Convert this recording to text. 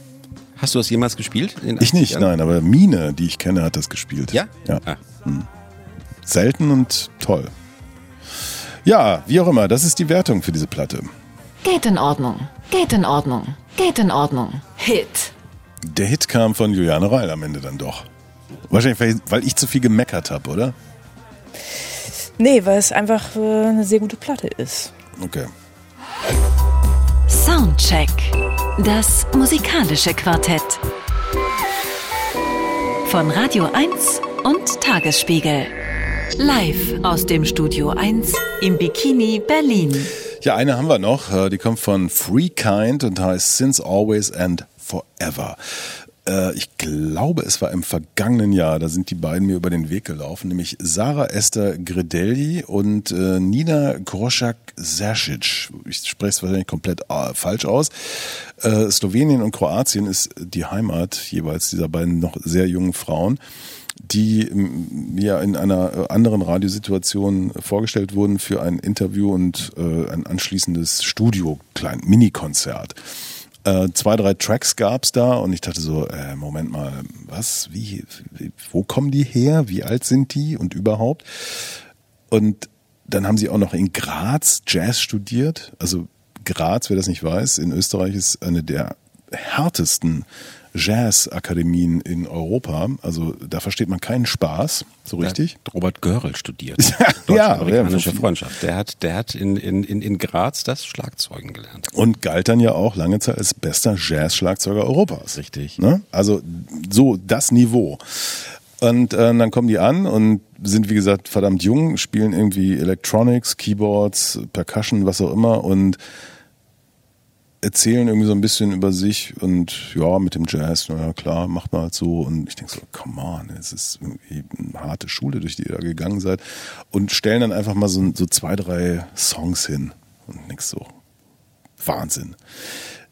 Hast du das jemals gespielt? in Ich nicht, 80ern? nein, aber Mine, die ich kenne, hat das gespielt. Ja? Ja. Ah. Hm. Selten und toll. Ja, wie auch immer, das ist die Wertung für diese Platte. Geht in Ordnung. Geht in Ordnung. Geht in Ordnung. Hit. Der Hit kam von Juliane Reil am Ende dann doch. Wahrscheinlich, weil- weil ich zu viel gemeckert habe, oder? Nee, weil es einfach äh, eine sehr gute Platte ist. Okay. Soundcheck. Das musikalische Quartett. Von Radio 1 und Tagesspiegel. Live aus dem Studio 1 im Bikini Berlin. Ja, eine haben wir noch. äh, Die kommt von Free Kind und heißt Since Always and Forever. Äh, Ich glaube, es war im vergangenen Jahr, da sind die beiden mir über den Weg gelaufen, nämlich Sarah Esther Gredelli und äh, Nina Groschak-Sersic. Ich spreche es wahrscheinlich komplett äh, falsch aus. Äh, Slowenien und Kroatien ist die Heimat jeweils dieser beiden noch sehr jungen Frauen die ja in einer äh, anderen Radiosituation vorgestellt wurden für ein Interview und äh, ein anschließendes Studio, klein Mini-Konzert. Äh, zwei, drei Tracks gab's da und ich dachte so, äh, Moment mal, was, wie, wo kommen die her, wie alt sind die und überhaupt? Und dann haben sie auch noch in Graz Jazz studiert. Also Graz, wer das nicht weiß, in Österreich ist eine der härtesten Jazzakademien in Europa. Also da versteht man keinen Spaß, so richtig. Hat Robert Görl studiert. Ja, Deutsch-amerikanische ja. Freundschaft. Der hat, der hat in, in, in, in Graz das Schlagzeugen gelernt. Und galt dann ja auch lange Zeit als bester Jazz-Schlagzeuger Europas. Richtig. Ne? Also so das Niveau. Und äh, dann kommen die an und sind, wie gesagt, verdammt jung, spielen irgendwie Electronics, Keyboards, Percussion, was auch immer und erzählen irgendwie so ein bisschen über sich und ja, mit dem Jazz, naja klar, macht man halt so. Und ich denke so, come on, es ist irgendwie eine harte Schule, durch die ihr da gegangen seid. Und stellen dann einfach mal so, so zwei, drei Songs hin. Und nix so. Wahnsinn.